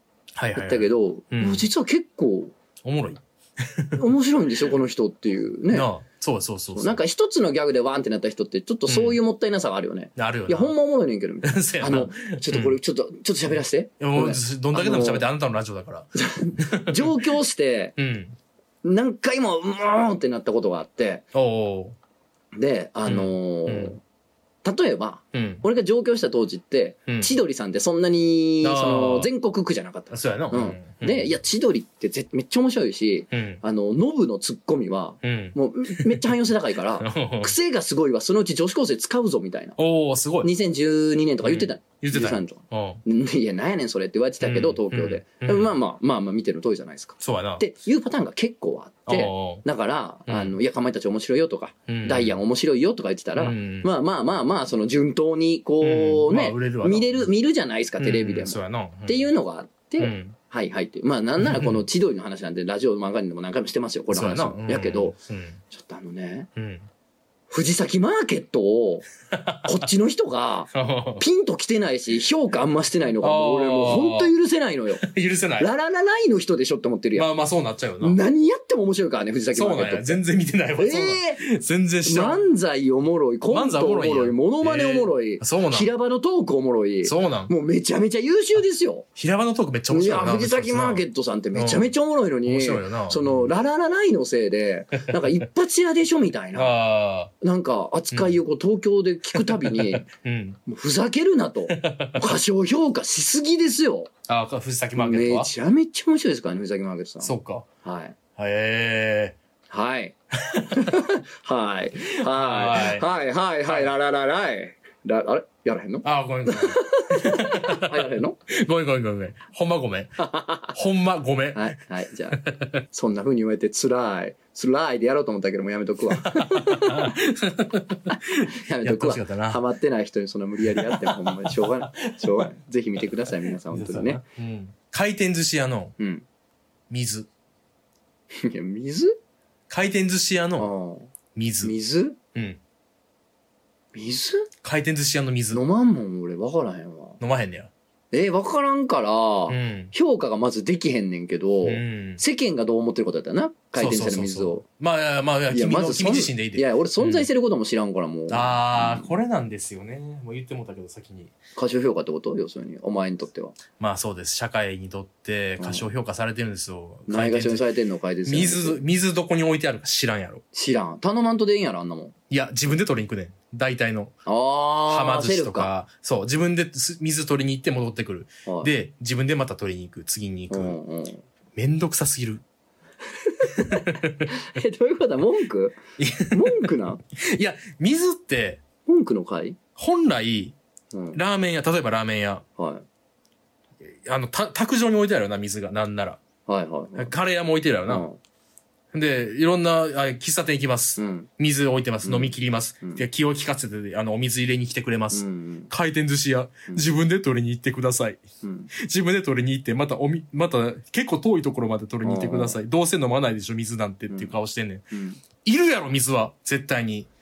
はいはいだはっい。たけど、うんいや実は結構おもろい。 面白いんでしょこの人っていうね。なあ、そうそうそうそう。なんか一つのギャグでワンってなった人って、ちょっとそういうもったいなさがあるよね。あるよいや、ほんまま。お もろいねんけど、みたいせやな。あな。の、ちょっとこれ、ちょっと、ちょっと喋らせいやもうどんだけでも喋ってあなたのラジオだから。て。上京して、うん。何回も、うーんってなったことがあって、おおで、あのうーん例えば、ー。うん。俺が上京した当時って、うん。千鳥さんってそんなに、あーその、全国区じゃなかった。そうやな。うんで、いや。や、千鳥ってぜめっちゃ面白いし、うん。あの、ノブのツッコミは、うん。もうめめっちゃ汎用性高いか ら、癖がすごいわ、そのうち女子高生使うぞ、みたいな。おおすごい。 2012年とか言ってた。言ってたよ。 13とかうん。いや、なんやねんそれって言われてたけど、うん東京で。うんでもまあうんまあ、まあまあ見ての通りじゃないですか。そうやな。っていうパターンが結構あっおて、おだから、うんあの、いや、かまいたち面白いよとか、ー。うんダイアン面白いよとか言ってたら、うんまあまあまあまあ、その順当に、こうまあね、売れるわな見れる、見るじゃないですか、テレビでうも。んそうやな。っっていうのがあっうて、んはいはいって。まあ、なんならこの千鳥の話なんて、ラジオ漫画にでも何回もしてますよ、これそうや話なも。。やけど、うん、ちょっとあのね、うん。うん。 藤崎マーケットを、こっちの人 が、ピンと来てないし、評価あんましてないのが、もう俺もう本当許せないのよ。許せない。ラララライの人でしょって思ってるやん。まあまあそうなっちゃうよな。何やっても面白いからね、藤崎そマーうケなんや。ット。全然見てないわ。そうなんええ全然知らん。漫才おもろい、コントおも漫才おもろろいんい、やモノマネおもろい、そうなん。平場のトークおもろい、そうなん。もうめちゃめちゃ優秀ですよ。平場のトークめっちゃい面白いや、よな。藤崎マーケッットさんってめちゃめちゃおもろいのに面、白いよな。その、ラララライのせいで、なんか一発屋でしょみたいな、 ああ。なんか扱いをこう東京で聞くたび に、うん。もうふざけるな と。過小評価しすぎですよ。ああ、藤崎マーケットめはちゃめちゃ面白いですからね、藤崎マーケットさそん。うか。はい。へえ。 はい。はい。はい。はい。はい。はい。ラララライ。ラあれやらへんのああ、ごめんごめん。あやらへんのごめんごめんごめん。ほんまごめん。ほんまごめん。はい。はい。じゃ あ、そんな風に言われて、つらい。つらいでやろうと思ったけど、もうやめと くわ。やめやとってくほわしか。ったなハ。マってない人にそんな無理やりやっても、ほんまにしょうがない。しょうがない。ぜひ見てください、皆さん、本当にね。うん。回転寿司屋のうん。水。いや、水回転寿司屋あのあ。水。水うん。水回転寿司屋の水。飲まんもん俺分からへんわ飲まへんねや。えー、分からんから、うん。評価がまずできへんねんけど、うん。世間がどう思ってることやったらな回転したら水そうそうそうそをうまあいや、まあいや、いや君まの、ずそん君自身でいいいで。や俺存在してることも知らんからもう、ああ、これなんですよね。もう言ってもうたけど、先に。過小評価ってこと要するにお前にとってはまあそうです。社会にとって過小評価されてるんですよ。ないがしろにされてんの回転したら水、水どこに置いてあるか知らんやろ。知らん頼まんとでいいんやろあんなもんいや、自分で取りに行くねん。大体の。ああはま寿司セルとフか、か、そう、自分です水取りに行って戻ってくる。はい、で、自分でまた取りに行く。次に行うく。んうん、めんどくさすぎる。えどういうことだ文句文句なんいや、水って、文句の回、本来、うん、ラーメン屋、例えばラーメン屋、はいあの、た卓上に置いてあるよな、水が。なんなら。はいはいはいカレー屋も置いてるよな。で、いろんな、あ喫茶店行きますう。ん水置いてます。うん飲み切ります。うんで気を利かせて、あの、お水入れに来てくれまうす。ん回転寿司屋、うん自分で取りに行ってください。うん自分で取りに行って、またおみ、また結構遠いところまで取りに行ってください。どうせ飲まないでしょ、水なんてっていう顔してんねん。うんいるやろ、水は。絶対に。い